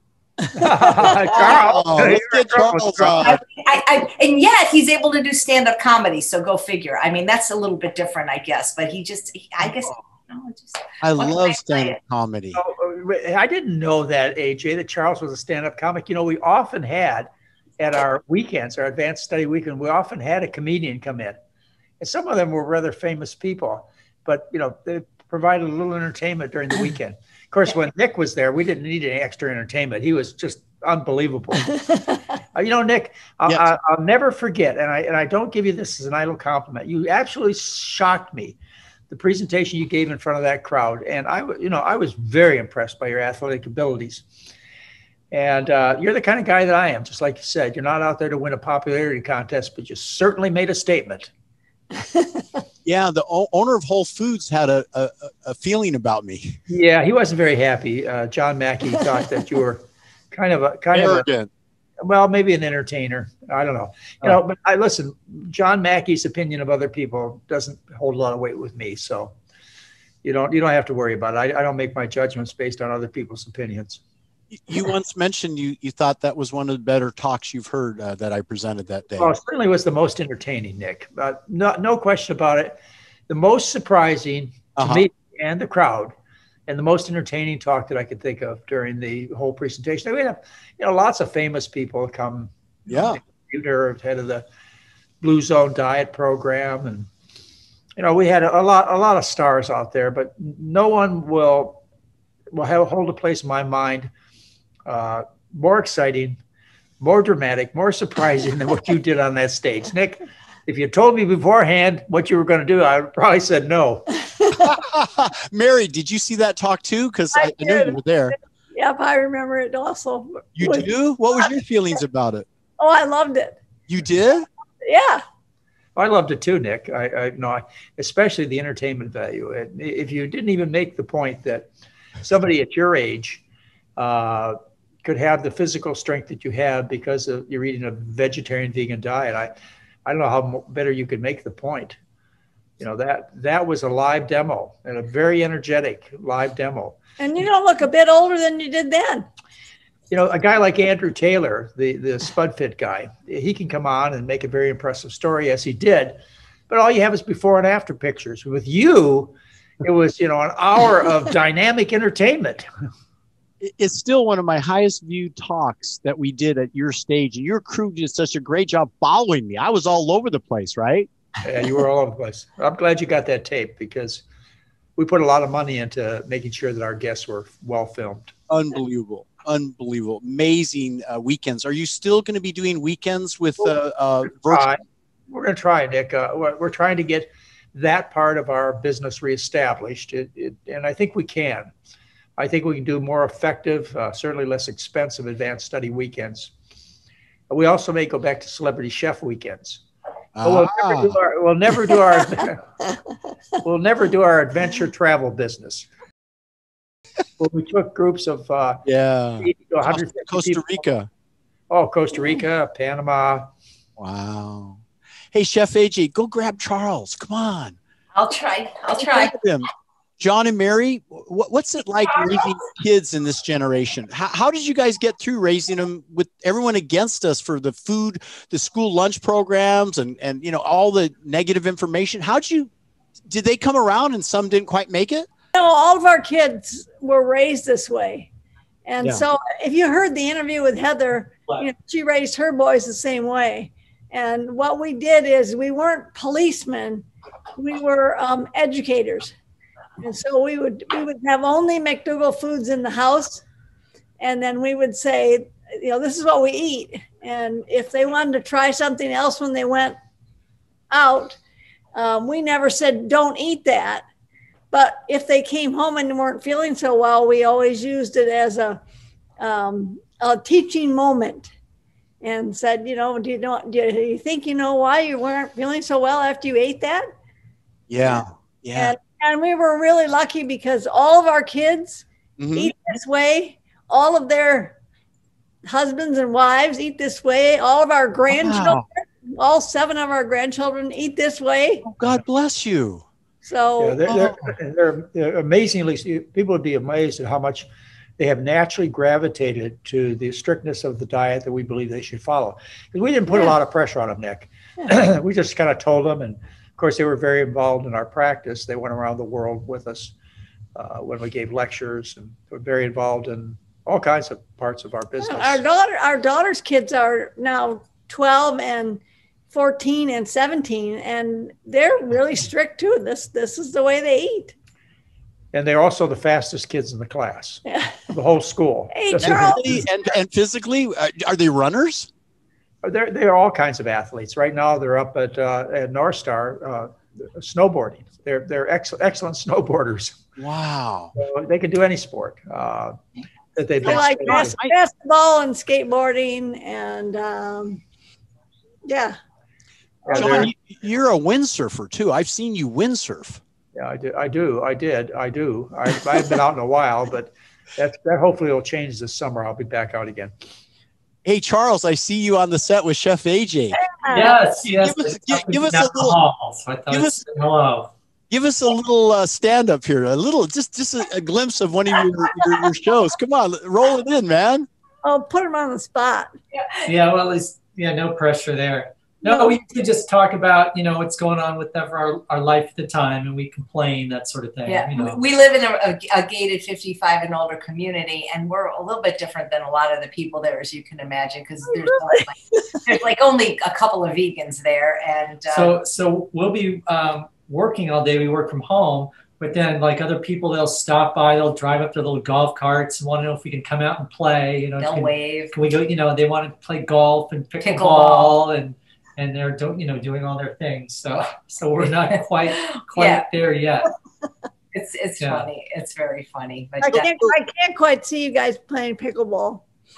Charles. Oh, let's get Charles on. I, I, and yet he's able to do stand-up comedy. So go figure. I mean, that's a little bit different, I guess. But he just, he, I guess, you know, just, I What I love stand-up comedy. Oh, uh, I didn't know that, AJ, that Charles was a stand up comic. You know, we often had at our weekends, our advanced study weekend, we often had a comedian come in. And some of them were rather famous people, but, you know, they provided a little entertainment during the weekend. Of course, when Nick was there, we didn't need any extra entertainment. He was just unbelievable. Uh, you know, Nick, I'll, Yes. I- I'll never forget, and I and I don't give you this as an idle compliment. You absolutely shocked me, the presentation you gave in front of that crowd, and I, wa- you know, I was very impressed by your athletic abilities. And uh, you're the kind of guy that I am, just like you said. You're not out there to win a popularity contest, but you certainly made a statement. Yeah, the o- owner of Whole Foods had a, a a feeling about me. Yeah, he wasn't very happy. Uh, John Mackey thought that you were kind of a kind of a, well, maybe an entertainer. I don't know. You know, but I listen. John Mackey's opinion of other people doesn't hold a lot of weight with me. So you don't you don't have to worry about it. I, I don't make my judgments based on other people's opinions. You once mentioned you you thought that was one of the better talks you've heard uh, that I presented that day. Well, it certainly was the most entertaining, Nick. Uh, no, no question about it. The most surprising to Uh-huh. me and the crowd, and the most entertaining talk that I could think of during the whole presentation. We had, you know, lots of famous people come. Yeah. Computer head of the Blue Zone Diet Program, and you know, we had a, a lot, a lot of stars out there, but no one will will have hold a place in my mind uh, more exciting, more dramatic, more surprising than what you did on that stage, Nick. If you told me beforehand what you were going to do, I would probably said no. Mary, did you see that talk too? Because I, I I knew you were there. Yep, I remember it also. You Was- do? What was your feelings about it? Oh, I loved it. You did? Yeah. I loved it too, Nick. I, I you know, I, especially the entertainment value. And If you didn't even make the point that somebody at your age uh, could have the physical strength that you have because of you're eating a vegetarian vegan diet, I, I don't know how better you could make the point. You know that that was a live demo and a very energetic live demo. And you don't look a bit older than you did then. you know, a guy like Andrew Taylor, the the Spud Fit guy, he can come on and make a very impressive story as he did. But all you have is before and after pictures. With you, it was you know an hour of dynamic entertainment. It- It's still one of my highest viewed talks that we did at your stage. And your crew did such a great job following me. I was all over the place, right? Yeah, you were all over the place. I'm glad you got that tape because we put a lot of money into making sure that our guests were well filmed. Unbelievable. Unbelievable. Amazing uh, weekends. Are you still going to be doing weekends with uh, uh, virtual? We're going to try, Nick. Uh, we're, we're trying to get that part of our business reestablished, it, it, and I think we can. I think we can do more effective, uh, certainly less expensive advanced study weekends. We also may go back to celebrity chef weekends. But we'll, never Ah, do our, we'll never do our we'll never do our adventure travel business. Well, we took groups of uh, yeah. 80 to Costa people. Rica. Oh, Costa Rica, Panama. Wow. Hey, Chef AJ, go grab Charles. Come on. I'll try. I'll try. Him. John and Mary, wh- what's it like raising kids in this generation? How, how did you guys get through raising them with everyone against us for the food, the school lunch programs, and and you know all the negative information? How'd you? Did they come around and some didn't quite make it? Know, all of our kids were raised this way. And Yeah. so if you heard the interview with Heather, you know, she raised her boys the same way. And what we did is we weren't policemen, we were um, educators. And so we would we would have only McDougall foods in the house. And then we would say, you know, this is what we eat. And if they wanted to try something else when they went out, um, we never said, don't eat that. But if they came home and weren't feeling so well, we always used it as a um, a teaching moment and said, you know, do you know, do you think you know why you weren't feeling so well after you ate that? Yeah. Yeah. And, and we were really lucky because all of our kids Mhm. eat this way. All of their husbands and wives eat this way. All of our grandchildren, Wow. all seven of our grandchildren eat this way. Oh, God bless you. So Yeah, they're, they're, they're, they're amazingly, people would be amazed at how much they have naturally gravitated to the strictness of the diet that we believe they should follow. Because we didn't put a lot of pressure on them, Nick. we just kind of told them. And of course, they were very involved in our practice. They went around the world with us uh, when we gave lectures and were very involved in all kinds of parts of our business. our daughter, our daughter's kids are now 12 and 14 and 17, and they're really strict too. This this is the way they eat. And they're also the fastest kids in the class, Yeah. the whole school. Hey, Charles. And, and physically, uh, are they runners? They're, they're all kinds of athletes. Right now, they're up at, uh, at North Star uh, snowboarding. They're, they're ex- excellent snowboarders. Wow. So they can do any sport uh, that they've They been like basketball and skateboarding, and um, yeah. Yeah, John, you, you're a windsurfer too. I've seen you windsurf. yeah, I do. I do. I did. I do. I, I haven't been out in a while, but that, that hopefully will change this summer. I'll be back out again. Hey, Charles, I see you on the set with Chef AJ. Yes, yes. Give us- give- give us a little- I give us- hello. Give us a little uh, stand up here, a little, just just a, a glimpse of one of your, your, your shows. Come on, roll it in, man. Oh, put him on the spot. Yeah, well, at least, yeah, no pressure there. No, we could just talk about, you know, what's going on with our, our life at the time and we complain, that sort of thing. Yeah, You know. we live in a, a, a gated 55 and older community, and we're a little bit different than a lot of the people there, as you can imagine, because there's like, there's like only a couple of vegans there, and uh, So, so we'll be um, working all day. We work from home, but then like other people, they'll stop by, they'll drive up their little golf carts and want to know if we can come out and play. You know, they'll can, wave. can we go? You know, they want to play golf and pickleball, Pickleball. and and they're doing you know doing all their things. So, so we're not quite quite Yeah, there yet. it's it's Yeah. funny. It's very funny, but I can't, I can't quite see you guys playing pickleball.